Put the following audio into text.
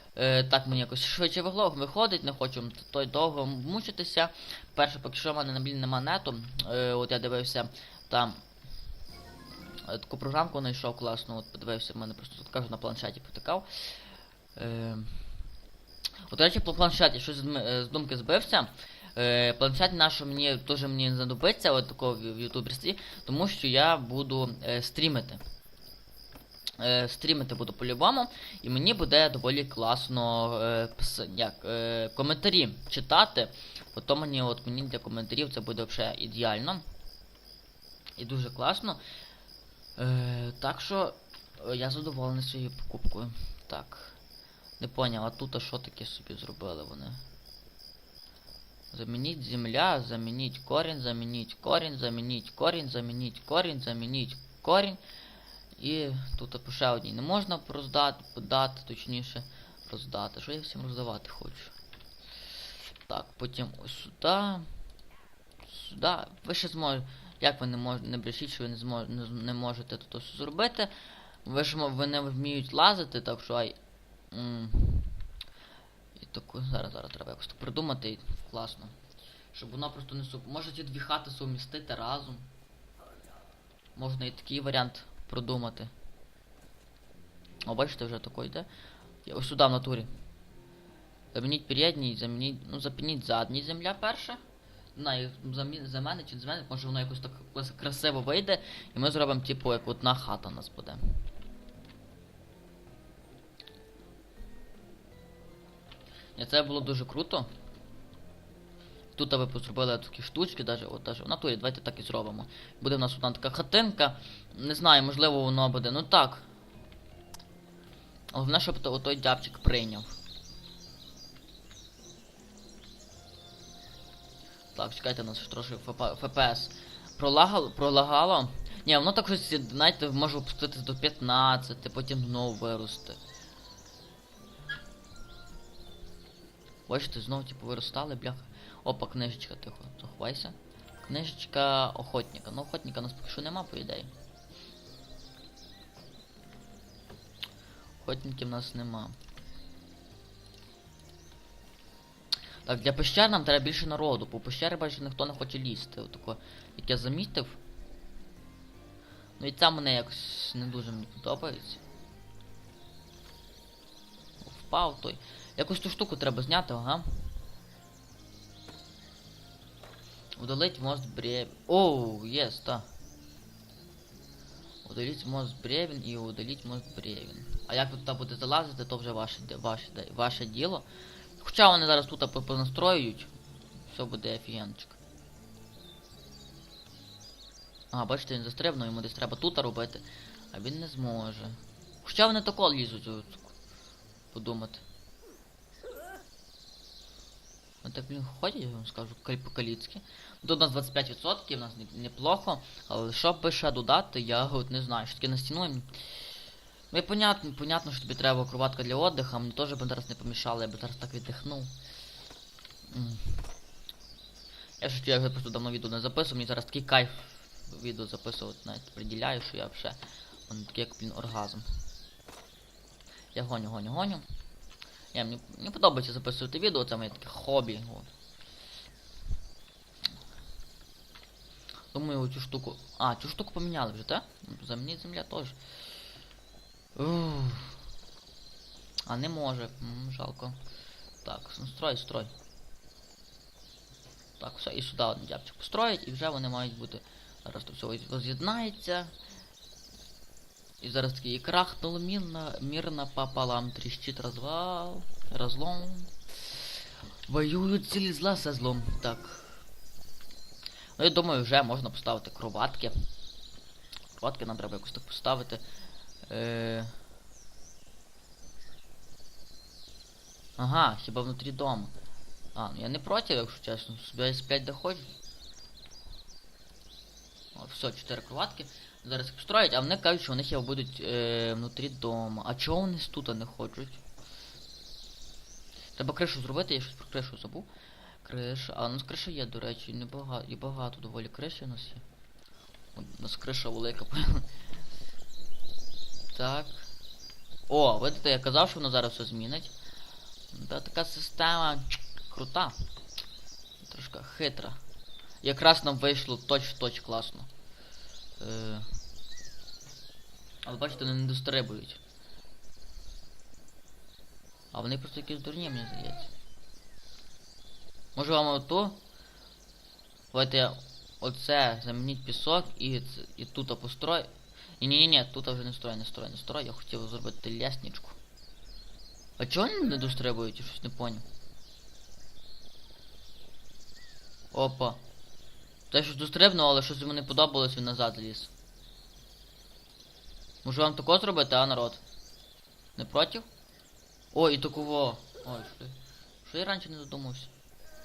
Е, так мені якось швидше виходить, не хочу той довго мучитися. Перше, поки що в мене на білі нема нету. Е, от я дивився там Таку програмку знайшов класну, от подивився, в мене просто тут кажу на планшеті потикав. Е, от, речі, по планшеті щось з, е, з думки збився. Е, планшет наш мені теж мені не знадобиться, от такого в, ютуберстві, тому що я буду е, стрімити. Е, стрімити буду по-любому, і мені буде доволі класно е, пис, як, е, коментарі читати. Ото мені, от мені для коментарів це буде взагалі ідеально. І дуже класно. Е, так що е, я задоволений своєю покупкою. Так. Не поняв, а тут а що таке собі зробили вони? Замініть земля, замініть корінь, замініть корінь, замініть корінь, замініть корінь, замініть корінь. І тут а, ще одній не можна роздати, подати, точніше, роздати. Що я всім роздавати хочу? Так, потім ось сюди. Сюди. Ви ще зможете. Як ви не можете, не брешіть, що ви не змож, не, можете тут зробити. Ви ж ви не вміють лазити, так що ай. м. І таку зараз зараз треба якось придумати і класно. Щоб воно просто не суп. Може ці дві хати сумістити разом. Можна і такий варіант продумати. О, бачите, вже такий йде. Я ось сюди в натурі. Замініть передній, замініть. Ну, запініть задній земля перша. Знаю, за, мене чи за мене, може воно якось так красиво вийде, і ми зробимо, типу, як одна хата у нас буде. І це було дуже круто. Тут ви зробили такі штучки, даже, от, даже в натурі, давайте так і зробимо. Буде в нас одна така хатинка. Не знаю, можливо воно буде. Ну так. Головне, щоб то- той дябчик прийняв. Так, чекайте, у нас трошки ФПС. Пролагало, пролагало. Ні, воно так щось, знаєте, може опуститись до 15, потім знову вирости. Бачите, знову типу виростали, бляха. Опа, книжечка, тихо, заховайся. Книжечка охотника. Ну, охотника у нас поки що нема, по ідеї. Охотників в нас нема. Так, для пещер нам треба більше народу, бо пещери, бачите, ніхто не хоче лізти. Отако, як я замітив. Ну і це мене якось не дуже мені подобається. Впав той. Якось ту штуку треба зняти, ага. Удалить мост бревен. Оу, єс, та. Удалить мост бревен і удалить мост бревен. А як ви туди будете залазити, то вже ваше, ваше, ваше діло. Хоча вони зараз тут понастроюють. Все буде офігенчик. Ага, бачите, він застрибнув, йому десь треба тут робити. А він не зможе. Хоча вони тако лізуть, подумати. Вони так, блін, ходять, я вам скажу, по-каліцьки. Тут у нас 25%, у нас неплохо, але щоб би ще додати, я от не знаю, що таке на стіну. Ну і понятно, понятно, що тобі треба кроватка для отдиха, мені теж би зараз не помішало, я би зараз так віддихнув. Я ж я вже просто давно відео не записував, мені зараз такий кайф відео записувати, навіть приділяю, що я вже. Воно такий як, блін, оргазм. Я гоню, гоню, гоню. Я, мені, мені подобається записувати відео, це моє таке хобі. От. Думаю, цю штуку. А, цю штуку поміняли вже, так? Замініть земля теж. А не може. Жалко. Так, ну строй, строй. Так, все, і сюди один дябчик построїть, і вже вони мають бути. Зараз то все роз'єднається. І зараз такий крахнуло мирно, мирно пополам тріщить розвал, розлом. Воюють цілі зла со злом. Так. Ну я думаю, вже можна поставити кроватки. Кроватки нам треба якось так поставити. Е... Ага, хіба внутрі дому. А, ну я не проти, якщо чесно. Сплять де хочуть. От, все, 4 кроватки. зараз їх строять, а вони кажуть, що вони ще будуть е, внутрі дома. А чого вони з тут не хочуть? Треба кришу зробити, я щось про кришу забув. Криша. А у нас криша є, до речі, небагато, і багато доволі криші у нас є. У нас криша велика. так. О, видите, я казав, що воно зараз все змінить. Та така система крута. Трошки хитра. Якраз нам вийшло точ-в-точ класно. Е... Але бачите, вони не дострибують. А вони просто якісь дурні, мені здається. Може вам ото? Давайте оце замініть пісок і, і тут построй. Ні, ні, ні, тут вже не строй, не строй, не строй. Я хотів зробити лестничку. А чого вони не дострибують? Я щось не поняв. Опа. Те щось дострибнуло, але щось йому не подобалось, він назад заліз. Може вам тако зробити, а народ? Не проти? О, і такого. Ой, що, я раніше не додумався.